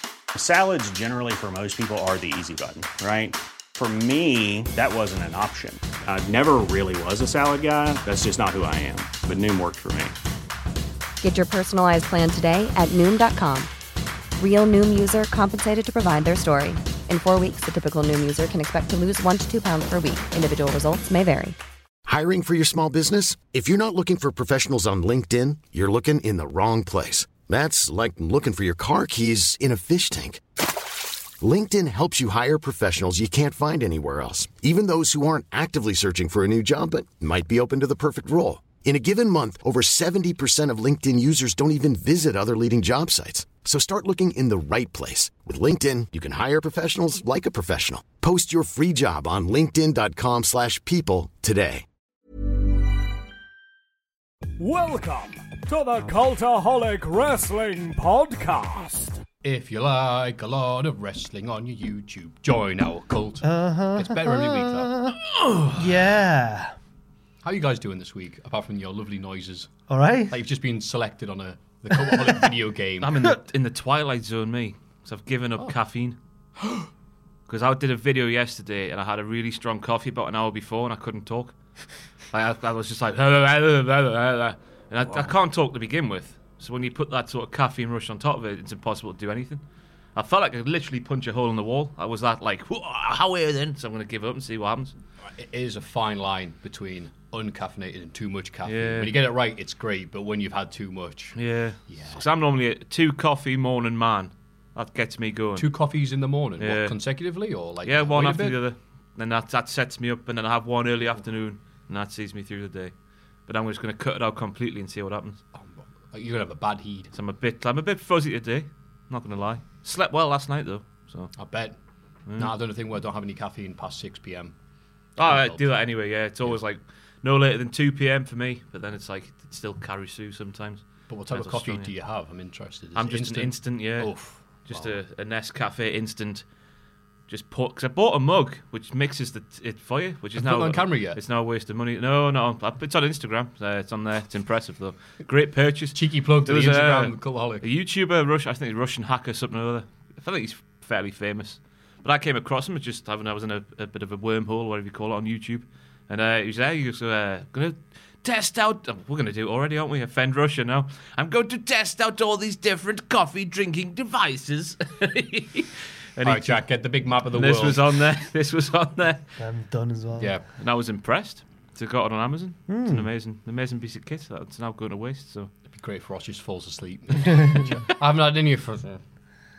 Salads, generally, for most people, are the easy button, right? For me, that wasn't an option. I never really was a salad guy. That's just not who I am. But Noom worked for me. Get your personalized plan today at Noom.com. Real Noom user compensated to provide their story. In four weeks, the typical Noom user can expect to lose one to two pounds per week. Individual results may vary. Hiring for your small business? If you're not looking for professionals on LinkedIn, you're looking in the wrong place. That's like looking for your car keys in a fish tank. LinkedIn helps you hire professionals you can't find anywhere else, even those who aren't actively searching for a new job but might be open to the perfect role. In a given month, over 70% of LinkedIn users don't even visit other leading job sites. So start looking in the right place. With LinkedIn, you can hire professionals like a professional. Post your free job on linkedin.com/people slash people today. Welcome to the Cultaholic Wrestling Podcast. If you like a lot of wrestling on your YouTube, join our cult. Uh-huh. It's better every week, though. Yeah. How are you guys doing this week, apart from your lovely noises? All right. Like you've just been selected on a the Cultaholic video game. I'm in the in the twilight zone, me, because I've given up caffeine. Because I did a video yesterday and I had a really strong coffee about an hour before and I couldn't talk. Like, I, I was just like, and I, I can't talk to begin with. So when you put that sort of caffeine rush on top of it, it's impossible to do anything. I felt like I could literally punch a hole in the wall. I was that like, "Whoa, how are you then? So I'm going to give up and see what happens. It is a fine line between uncaffeinated and too much caffeine. Yeah. When you get it right, it's great, but when you've had too much, Yeah. Because I'm normally a two coffee morning man. That gets me going. two coffees in the morning, what, Yeah. consecutively or like Yeah, one wait a after bit? the other. Then that, that sets me up, and then I have one early afternoon, and that sees me through the day. But I'm just going to cut it out completely and see what happens. Like, you're gonna have a bad heat. So I'm a bit, I'm a bit fuzzy today. Not going to lie. Slept well last night though. So I bet. No, I don't think we don't have any caffeine past six p.m. Oh, I helps. do that anyway. Yeah, it's always like no later than two p.m. for me. But then it's like it still carries through sometimes. But what type Depends of how coffee strong do you- you have? I'm interested. Is I'm it just an instant, yeah. Oof. Just a, a Nescafe instant. Just put because I bought a mug which mixes the it for you, which is Have you now put it on camera yet? It's now a waste of money. No, no, I- it's on Instagram. Uh, it's on there. It's impressive though. Great purchase. Cheeky plug to There the was a- Instagram cultaholic. A YouTuber, Rush, I think he's a Russian hacker, something or other. I think he's fairly famous. But I came across him it's just having I was in a, a bit of a wormhole, or whatever you call it, on YouTube, and uh, he was there. He was uh, gonna test out. oh, we're gonna do it already, aren't we? Offend Russia now. I'm going to test out all these different coffee drinking devices. and he- All right, Jack, get the big map of the and this world. was on there. This was on there, I'm done as well. yeah, and I was impressed. So I got it on Amazon. It's Hmm. an amazing, amazing piece of kit that's now going to waste. So it'd be great if Ross just falls asleep. I haven't had any for.